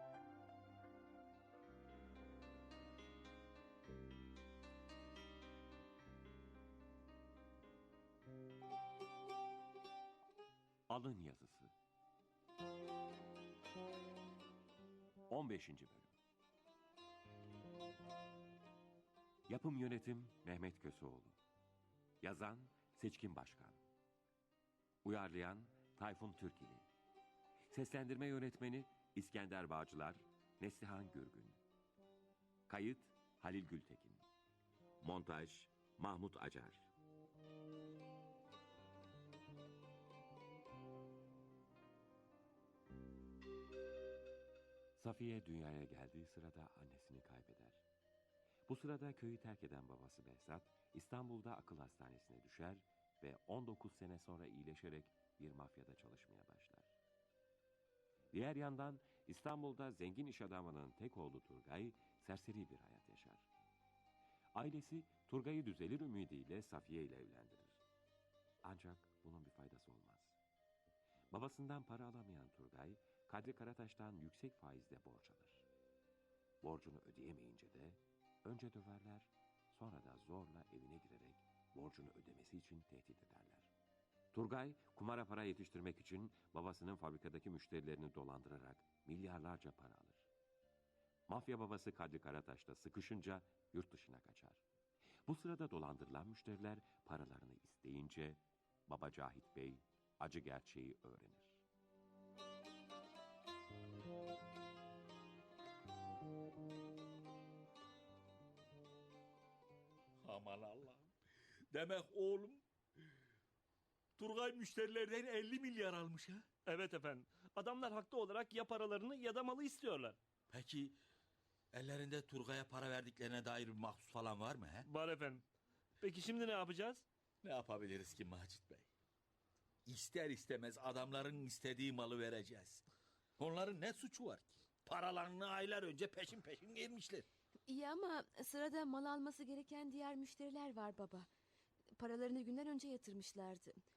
Alın yazısı. 15. bölüm. Yapım yönetim Mehmet Köseoğlu. Yazan Seçkin Başkan. Uyarlayan Tayfun Türkili. Seslendirme yönetmeni İskender Bağcılar, Neslihan Gürgün. Kayıt Halil Gültekin. Montaj Mahmut Acar. Safiye dünyaya geldiği sırada annesini kaybeder. Bu sırada köyü terk eden babası Behzat, İstanbul'da akıl hastanesine düşer ve 19 sene sonra iyileşerek bir mafyada çalışmaya başlar. Diğer yandan İstanbul'da zengin iş adamının tek oğlu Turgay serseri bir hayat yaşar. Ailesi Turgay'ı düzelir ümidiyle Safiye ile evlendirir. Ancak bunun bir faydası olmaz. Babasından para alamayan Turgay, Kadri Karataş'tan yüksek faizle borç alır. Borcunu ödeyemeyince de önce döverler, sonra da zorla evine girerek borcunu ödemesi için tehdit ederler. Turgay, kumara para yetiştirmek için babasının fabrikadaki müşterilerini dolandırarak milyarlarca para alır. Mafya babası Kadri Karataş da sıkışınca yurt dışına kaçar. Bu sırada dolandırılan müşteriler paralarını isteyince Baba Cahit Bey acı gerçeği öğrenir. Aman Allah'ım. Demek oğlum Turgay müşterilerden 50 milyar almış ha. Evet efendim. Adamlar haklı olarak ya paralarını ya da malı istiyorlar. Peki ellerinde Turgay'a para verdiklerine dair bir mahsus falan var mı he? Var efendim. Peki şimdi ne yapacağız? Ne yapabiliriz ki Macit Bey? İster istemez adamların istediği malı vereceğiz. Onların ne suçu var ki? Paralarını aylar önce peşin peşin vermişler. İyi ama sırada mal alması gereken diğer müşteriler var baba. Paralarını günler önce yatırmışlardı.